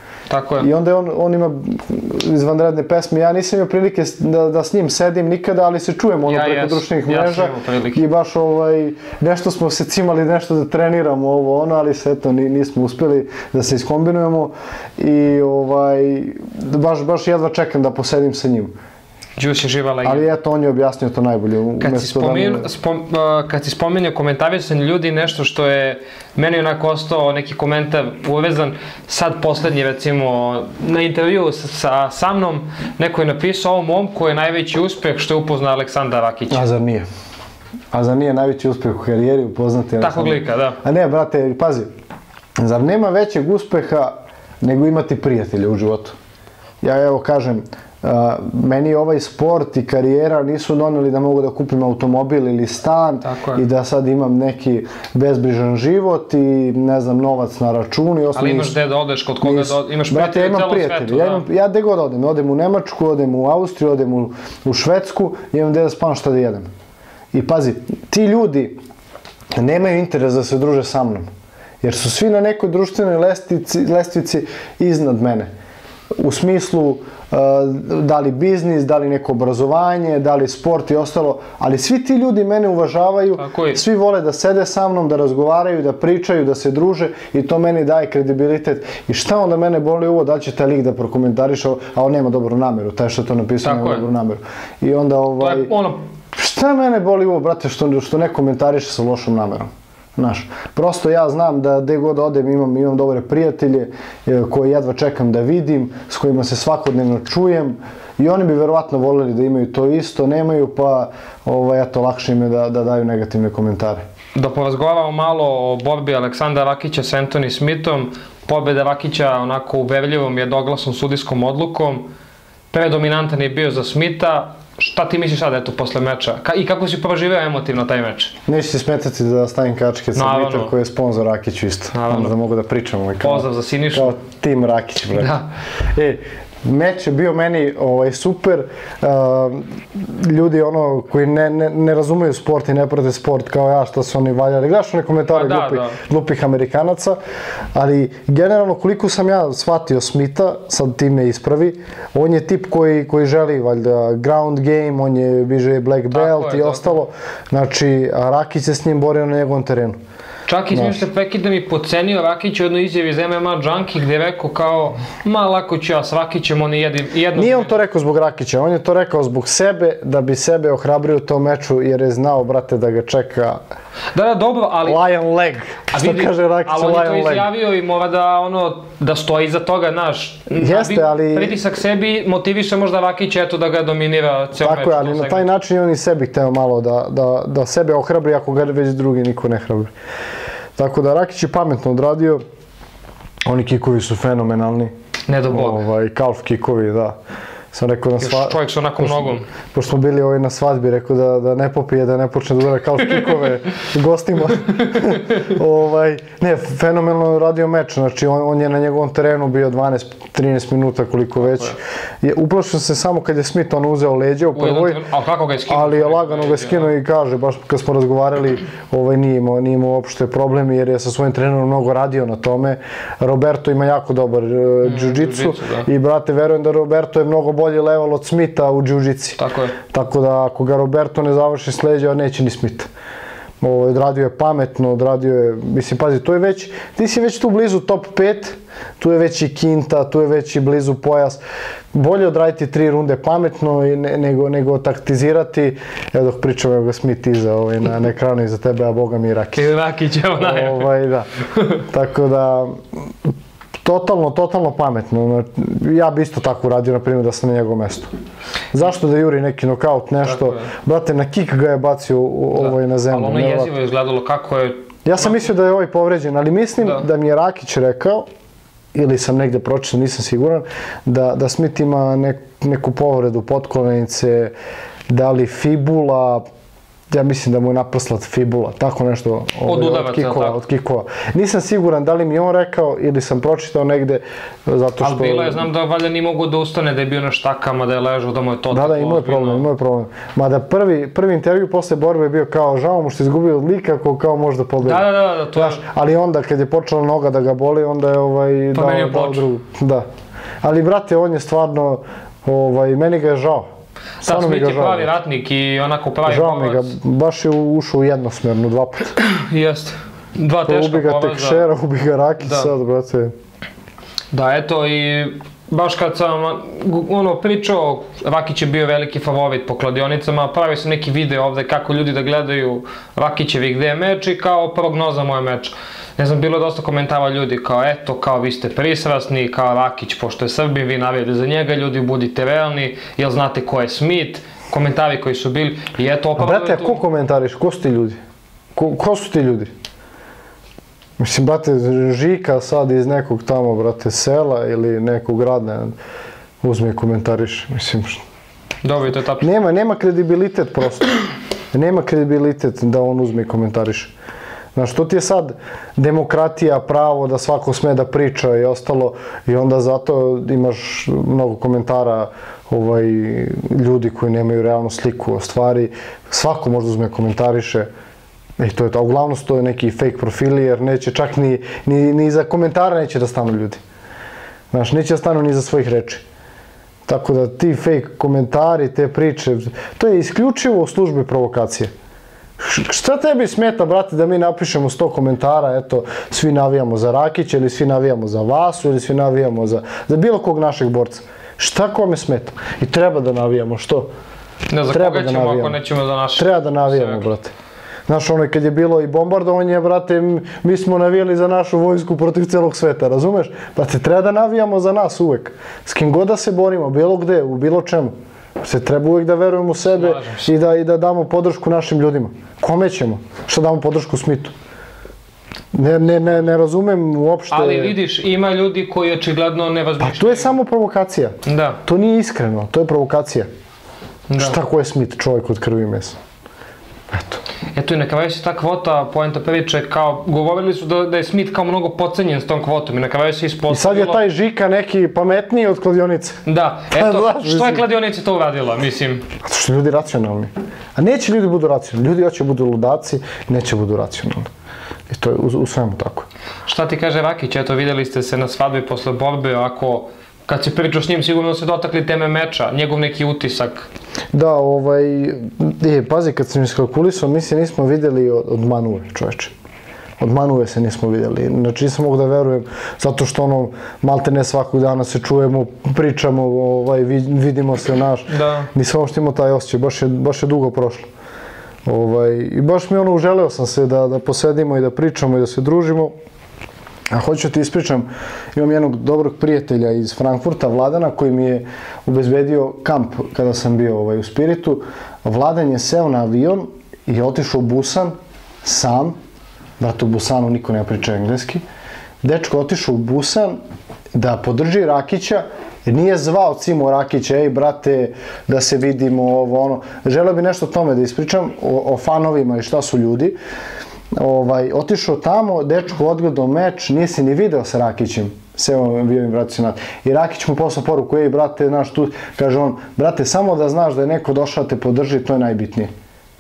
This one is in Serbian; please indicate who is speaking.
Speaker 1: Tako je.
Speaker 2: I onda je on, on ima izvanredne pesme. Ja nisam imao prilike da, da s njim sedim nikada, ali se čujemo ono
Speaker 1: Ja
Speaker 2: preko
Speaker 1: jesam.
Speaker 2: društvenih
Speaker 1: Ja
Speaker 2: mreža. I baš ovaj, nešto smo se cimali, nešto da treniramo ovo ono, ali se eto ni- nismo uspjeli da se iskombinujemo. I ovaj, baš, baš jedva čekam da posedim sa njim.
Speaker 1: Juice je živa legenda.
Speaker 2: Ali eto, on je objasnio to najbolje.
Speaker 1: Kad si,
Speaker 2: umjesto da
Speaker 1: spom, uh, kad si spomenuo komentarisanje ljudi, nešto što je meni onako ostao neki komentar uvezan, sad poslednji recimo na intervju sa, sa, sa mnom, neko je napisao ovom momku je najveći uspeh što je upoznao Aleksandra Rakića.
Speaker 2: A zar nije? A zar nije najveći uspjeh u karijeri upoznati?
Speaker 1: Takvog
Speaker 2: Aleksandra?
Speaker 1: lika, da.
Speaker 2: A ne, brate, pazi, zar nema većeg uspeha nego imati prijatelja u životu? Ja evo kažem, meni ovaj sport i karijera nisu doneli da mogu da kupim automobil ili stan i da sad imam neki bezbrižan život i ne znam, novac na računu i ostalo.
Speaker 1: Ali imaš gde da odeš, kod koga
Speaker 2: nisu.
Speaker 1: da, imaš
Speaker 2: Brate, ja
Speaker 1: prijatelje u
Speaker 2: imam
Speaker 1: svetu.
Speaker 2: ja,
Speaker 1: da.
Speaker 2: imam, ja gde god odem, odem u Nemačku, odem u Austriju, odem u, u Švedsku, imam gde da spavam šta da jedem. I pazi, ti ljudi nemaju interes da se druže sa mnom. Jer su svi na nekoj društvenoj lestvici, lestvici iznad mene. U smislu uh, da li biznis, da li neko obrazovanje, da li sport i ostalo, ali svi ti ljudi mene uvažavaju, svi vole da sede sa mnom, da razgovaraju, da pričaju, da se druže i to meni daje kredibilitet. I šta onda mene boli ovo, da li će taj lik da prokomentariše a on nema dobru nameru, taj što to napisao nema
Speaker 1: je.
Speaker 2: dobru nameru. I onda
Speaker 1: To
Speaker 2: ovaj...
Speaker 1: je ono,
Speaker 2: Šta mene boli ovo, brate, što, što ne komentariše sa lošom namerom? Znaš, prosto ja znam da gde god odem imam, imam dobre prijatelje e, koje jedva čekam da vidim, s kojima se svakodnevno čujem i oni bi verovatno voljeli da imaju to isto, nemaju pa ovaj, eto, lakše im je da, da daju negativne komentare.
Speaker 1: da porazgovaramo malo o borbi Aleksandra Rakića sa Anthony Smithom. Pobjeda Rakića onako uverljivom jednoglasnom sudijskom odlukom. Predominantan je bio za Smitha. Šta ti misliš sad, eto, posle meča? Ka I kako si proživeo emotivno taj meč?
Speaker 2: Neće se smetati da stavim kačke sa. Mitar koji je sponsor Rakiću isto.
Speaker 1: Naravno.
Speaker 2: Onda da mogu da pričam ovaj kao,
Speaker 1: Pozdrav za Sinišu.
Speaker 2: kao tim Rakić, brate.
Speaker 1: Da.
Speaker 2: E, meč je bio meni ovaj, super. Uh, ljudi ono koji ne, ne, ne razumeju sport i ne prate sport kao ja što su oni valjali. Gledaš one komentare
Speaker 1: Pa da,
Speaker 2: glupi,
Speaker 1: da.
Speaker 2: glupih Amerikanaca, ali generalno koliko sam ja shvatio Smitha, sad ti me ispravi, on je tip koji, koji želi valjda ground game, on je više black belt
Speaker 1: je,
Speaker 2: i ostalo. Znači, Rakić se s njim borio na njegovom terenu.
Speaker 1: Čak između se prekid da mi pocenio Rakić u jednoj izjavi iz MMA Junkie gde je rekao kao ma lako ću ja s Rakićem, on je jedi, jedno...
Speaker 2: Nije on to rekao zbog Rakića, on je to rekao zbog sebe, da bi sebe ohrabrio u tom meču, jer je znao, brate, da ga čeka
Speaker 1: Da, da, dobro, ali...
Speaker 2: lion leg,
Speaker 1: A
Speaker 2: što
Speaker 1: vidi,
Speaker 2: kaže Rakić,
Speaker 1: ali on je to
Speaker 2: lion leg.
Speaker 1: izjavio i mora da ono da stoji iza toga, znaš.
Speaker 2: Jeste,
Speaker 1: nabi-
Speaker 2: ali-
Speaker 1: Pritisak sebi motiviše možda Rakića eto da ga dominira ceo meč.
Speaker 2: Tako je, ali na taj način je on i sebi hteo malo da, da, da sebe ohrabri ako ga već drugi niko ne hrabri. Tako da Rakić je pametno odradio, oni kikovi su fenomenalni.
Speaker 1: Ne do Bog.
Speaker 2: Ovaj, kalf kikovi, da. Sam rekao na
Speaker 1: Još
Speaker 2: sva...
Speaker 1: čovjek sa onako nogom.
Speaker 2: Pošto smo bili ovaj na svadbi, rekao da, da ne popije, da ne počne da udara kao kikove gostima. ovaj, ne, fenomenalno radio meč, znači on, on je na njegovom terenu bio 12-13 minuta koliko već. Je, uplašio se samo kad je Smith on uzeo leđa u prvoj,
Speaker 1: Ali kako ga je skinuo?
Speaker 2: ali je lagano ga skinuo i kaže, baš kad smo razgovarali, ovaj, nije imao, nije imao uopšte problem jer je sa svojim trenerom mnogo radio na tome. Roberto ima jako dobar uh, jiu-jitsu
Speaker 1: jiu-jitsu, da.
Speaker 2: i brate, verujem da Roberto je mnogo bolji level od Smitha u jiu-jitsi.
Speaker 1: Tako je.
Speaker 2: Tako da ako ga Roberto ne završi s leđa, neće ni Smith. Ovo, odradio je pametno, odradio je, mislim, pazi, to je već, ti si već tu blizu top 5, tu je već i Kinta, tu je već i blizu pojas. Bolje odraditi tri runde pametno i ne, nego, nego taktizirati. Evo dok pričam, evo ga Smith iza ovaj, na, na ekranu iza tebe, a boga mi i Raki.
Speaker 1: Ili Rakić, evo najave.
Speaker 2: Ovaj, da. Tako da, totalno, totalno pametno. Ja bi isto tako uradio, na primjer, da sam na njegovom mestu. Zašto da juri neki nokaut, nešto? Brate, na kik ga je bacio u, ovaj na zemlju.
Speaker 1: Ali ono jezivo je izgledalo kako je...
Speaker 2: Ja sam mislio da je ovaj povređen, ali mislim
Speaker 1: Da.
Speaker 2: da, mi je Rakić rekao ili sam negde pročitao, nisam siguran, da, da Smith ima nek, neku povredu potkolenice, da li fibula, ja mislim da mu je naprslat fibula, tako nešto
Speaker 1: Od udaraca,
Speaker 2: od kikova,
Speaker 1: tako?
Speaker 2: od kikova. Nisam siguran da li mi je on rekao ili sam pročitao negde, zato što...
Speaker 1: Ali bilo je, znam da valjda nije mogu da ustane, da je bio na štakama, da je ležao, da mu je to
Speaker 2: Da, da, imao je problem, imao je problem. Mada prvi, prvi intervju posle borbe je bio kao, žao mu što je izgubio od lika, ako kao možda pobedi.
Speaker 1: Da, da, da, da, to je...
Speaker 2: Znaš, ali onda kad je počela noga da ga boli, onda je ovaj, dao,
Speaker 1: Promenio
Speaker 2: dao
Speaker 1: ploču.
Speaker 2: drugu. Da. Ali, brate, on je stvarno, ovaj, meni ga je žao. Stvarno mi
Speaker 1: Smith je pravi ratnik i onako pravi
Speaker 2: Žao mi ga, baš je ušao u jednosmernu dva puta.
Speaker 1: Jeste. Dva teška
Speaker 2: ubi ga. Tekšera, ubi ga Raki
Speaker 1: Da.
Speaker 2: sad, brate.
Speaker 1: Da, eto i baš kad sam ono pričao, Rakić je bio veliki favorit po kladionicama, pravio sam neki video ovde kako ljudi da gledaju Rakićevi gde je meč i kao prognoza moja meča. Ne znam, bilo je dosta komentara ljudi kao eto, kao vi ste prisrasni, kao Rakić, pošto je Srbin, vi navijete za njega, ljudi budite realni, jel znate ko je Smith, komentari koji su bili i eto
Speaker 2: A
Speaker 1: opravdano
Speaker 2: brate, a ko komentariš? Ko su ti ljudi? Ko, ko su ti ljudi? Mislim, brate, Žika sad iz nekog tamo, brate, sela ili nekog grada uzme i komentariš. Mislim,
Speaker 1: Dobro, to je tačno.
Speaker 2: nema, nema kredibilitet prosto. Nema kredibilitet da on uzme i komentariše. Znaš, to ti je sad demokratija, pravo da svako sme da priča i ostalo i onda zato imaš mnogo komentara ovaj, ljudi koji nemaju realnu sliku o stvari. Svako možda uzme komentariše i to je to. A uglavnom su to neki fake profili jer neće čak ni, ni, ni za komentare neće da stanu ljudi. Znaš, neće da stanu ni za svojih reči. Tako da ti fake komentari, te priče, to je isključivo u službi provokacije. Šta tebi smeta, brate, da mi napišemo 100 komentara, eto, svi navijamo za Rakića ili svi navijamo za Vasu ili svi navijamo za, za bilo kog našeg borca. Šta kome smeta? I treba da navijamo, što?
Speaker 1: Ne za
Speaker 2: Treba
Speaker 1: koga
Speaker 2: da
Speaker 1: ćemo ako
Speaker 2: navijamo.
Speaker 1: nećemo za naše.
Speaker 2: Treba da navijamo,
Speaker 1: Sve.
Speaker 2: brate. Znaš, ono kad je bilo i bombardovanje, brate, mi smo navijali za našu vojsku protiv celog sveta, razumeš? Brate, treba da navijamo za nas uvek. S kim god da se borimo, bilo gde, u bilo čemu. Se treba uvek da verujemo u sebe i da, i da damo podršku našim ljudima. Kome ćemo? Što damo podršku Smitu? Ne, ne, ne, ne razumem uopšte...
Speaker 1: Ali vidiš, ima ljudi koji očigledno ne
Speaker 2: Pa
Speaker 1: razmišljaju.
Speaker 2: to je samo provokacija.
Speaker 1: Da,
Speaker 2: To nije iskreno, to je provokacija.
Speaker 1: da.
Speaker 2: Šta ko je Smit, čovjek od krvi i mesa? Eto.
Speaker 1: Eto i na kraju se ta kvota, poenta priče, kao, govorili su da, da je Smith kao mnogo pocenjen s tom kvotom i na kraju se
Speaker 2: I
Speaker 1: ispostavilo...
Speaker 2: sad je taj Žika neki pametniji od kladionice.
Speaker 1: Da, eto,
Speaker 2: znaš,
Speaker 1: što je kladionica to uradila, mislim.
Speaker 2: Zato što su ljudi racionalni. A neće ljudi budu racionalni. Ljudi hoće budu ludaci, neće budu racionalni. I to je u, u svemu tako.
Speaker 1: Šta ti kaže Rakić, eto videli ste se na svadbi posle borbe, ako kad si pričao s njim sigurno se dotakli teme meča, njegov neki utisak.
Speaker 2: Da, ovaj, je, pazi, kad sam iskalkulisao, mi se nismo videli od, od Manue, čoveče. Od Manue se nismo videli. Znači nisam mogu da verujem, zato što ono, malte ne svakog dana se čujemo, pričamo, ovaj, vi- vidimo se, naš.
Speaker 1: Da.
Speaker 2: Nisam uopšte imao taj osjećaj, baš je, baš je dugo prošlo. Ovaj, I baš mi ono, uželeo sam se da, da posedimo i da pričamo i da se družimo. A hoću ti ispričam, imam jednog dobrog prijatelja iz Frankfurta, Vladana, koji mi je obezbedio kamp kada sam bio ovaj, u Spiritu. Vladan je seo na avion i otišao u Busan, sam, brate u Busanu niko ne priča engleski, dečko otišao u Busan da podrži Rakića, nije zvao Cimo Rakića, ej brate, da se vidimo, ovo ono. Želeo bi nešto o tome da ispričam, o, o fanovima i šta su ljudi ovaj, otišao tamo, dečko odgledao meč, nije se ni video sa Rakićem. Seo bio mi brate senat. I Rakić mu poslao poruku, ej brate, znaš tu, kaže on, brate, samo da znaš da je neko došao da te podrži, to je najbitnije.